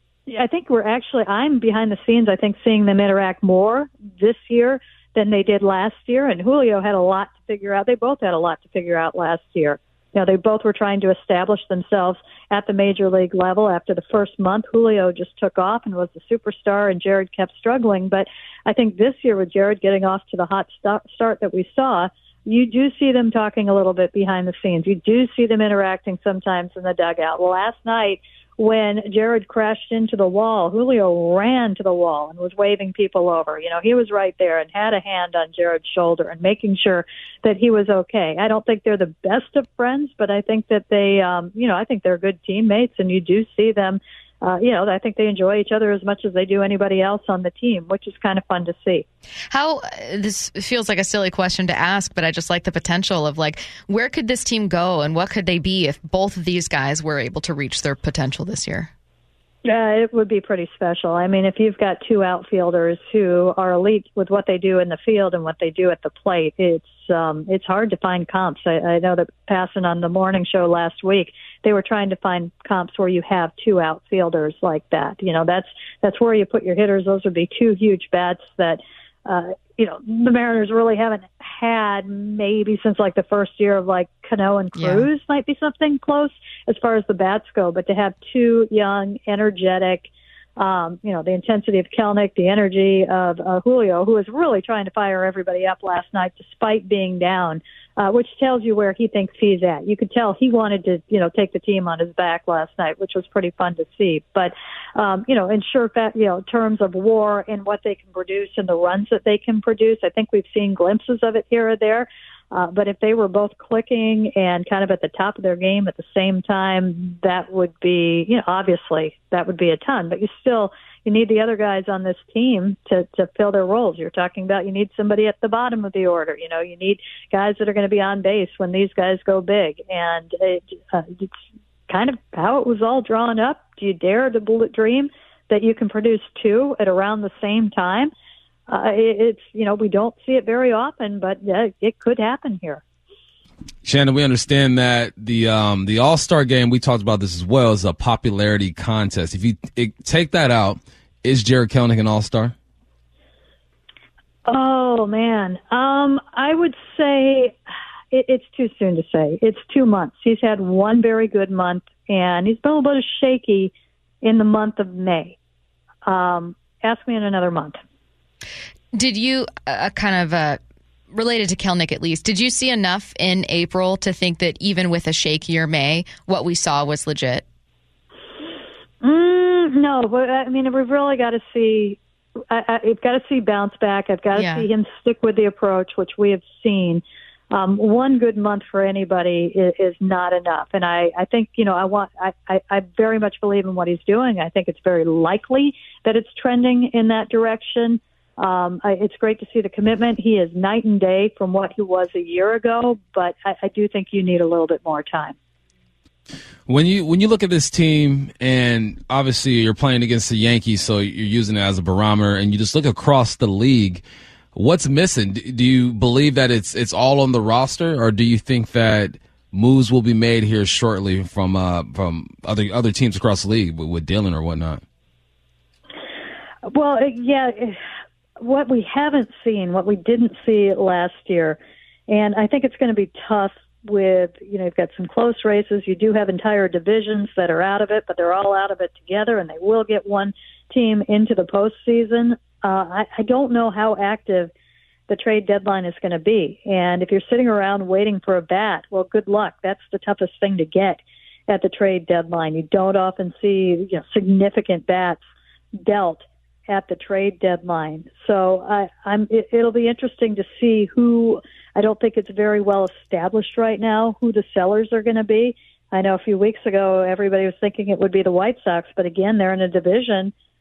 I think we're actually I'm behind the scenes. I think seeing them interact more this year than they did last year. And Julio had a lot to figure out. They both had a lot to figure out last year. You know, they both were trying to establish themselves at the major league level. After the first month, Julio just took off and was the superstar, and Jarred kept struggling. But I think this year, with Jarred getting off to the hot start that we saw, you do see them talking a little bit behind the scenes. You do see them interacting sometimes in the dugout. Last night, when Jarred crashed into the wall, Julio ran to the wall and was waving people over. You know, he was right there and had a hand on Jarred's shoulder and making sure that he was okay. I don't think they're the best of friends, but I think that they, um, you know, I think they're good teammates, and you do see them uh, you know, I think they enjoy each other as much as they do anybody else on the team, which is kind of fun to see. How uh, this feels like a silly question to ask, but I just like the potential of like, where could this team go and what could they be if both of these guys were able to reach their potential this year? Yeah, it would be pretty special. I mean, if you've got two outfielders who are elite with what they do in the field and what they do at the plate, it's um, it's hard to find comps. I, I know that passing on the morning show last week, they were trying to find comps where you have two outfielders like that. You know, that's that's where you put your hitters. Those would be two huge bats that uh, you know, the Mariners really haven't had maybe since like the first year of like Cano and Cruz yeah. might be something close as far as the bats go. But to have two young, energetic, um, you know, the intensity of Kelenic, the energy of uh, Julio, who was really trying to fire everybody up last night despite being down uh, which tells you where he thinks he's at. You could tell he wanted to, you know, take the team on his back last night, which was pretty fun to see. But, um, you know, in sure fact, you know, terms of war and what they can produce and the runs that they can produce, I think we've seen glimpses of it here or there. Uh, but if they were both clicking and kind of at the top of their game at the same time, that would be, you know, obviously that would be a ton. But you still, you need the other guys on this team to to fill their roles. You're talking about you need somebody at the bottom of the order. You know, you need guys that are going to be on base when these guys go big, and it, uh, it's kind of how it was all drawn up. Do you dare to bullet dream that you can produce two at around the same time? Uh, it's you know we don't see it very often, but uh, it could happen here. Shannon, we understand that the um, the All Star game. We talked about this as well is a popularity contest. If you it, take that out, is Jarred Kelenic an All Star? Oh man, um, I would say it, it's too soon to say. It's two months. He's had one very good month, and he's been a little bit shaky in the month of May. Um, ask me in another month. Did you uh, kind of uh, related to Kelenic at least, did you see enough in April to think that even with a shakier May, what we saw was legit? Mm, no, but I mean, we've really got to see. I, I've got to see bounce back. I've got to yeah. see him stick with the approach, which we have seen. Um, one good month for anybody is, is not enough, and I, I think you know I want I, I, I very much believe in what he's doing. I think it's very likely that it's trending in that direction. Um, I, it's great to see the commitment. He is night and day from what he was a year ago, but I, I do think you need a little bit more time. When you when you look at this team, and obviously you're playing against the Yankees, so you're using it as a barometer, and you just look across the league, what's missing? Do you believe that it's it's all on the roster, or do you think that moves will be made here shortly from uh, from other other teams across the league with, with Dylan or whatnot? Well, yeah, what we haven't seen, what we didn't see last year, and I think it's going to be tough with you know you've got some close races. You do have entire divisions that are out of it, but they're all out of it together, and they will get one team into the postseason. Uh, I, I don't know how active the trade deadline is going to be, and if you're sitting around waiting for a bat, well, good luck. That's the toughest thing to get at the trade deadline. You don't often see you know significant bats dealt at the trade deadline. So I, I'm, it, it'll be interesting to see who. I don't think it's very well established right now who the sellers are going to be. I know a few weeks ago everybody was thinking it would be the White Sox, but again, they're in a division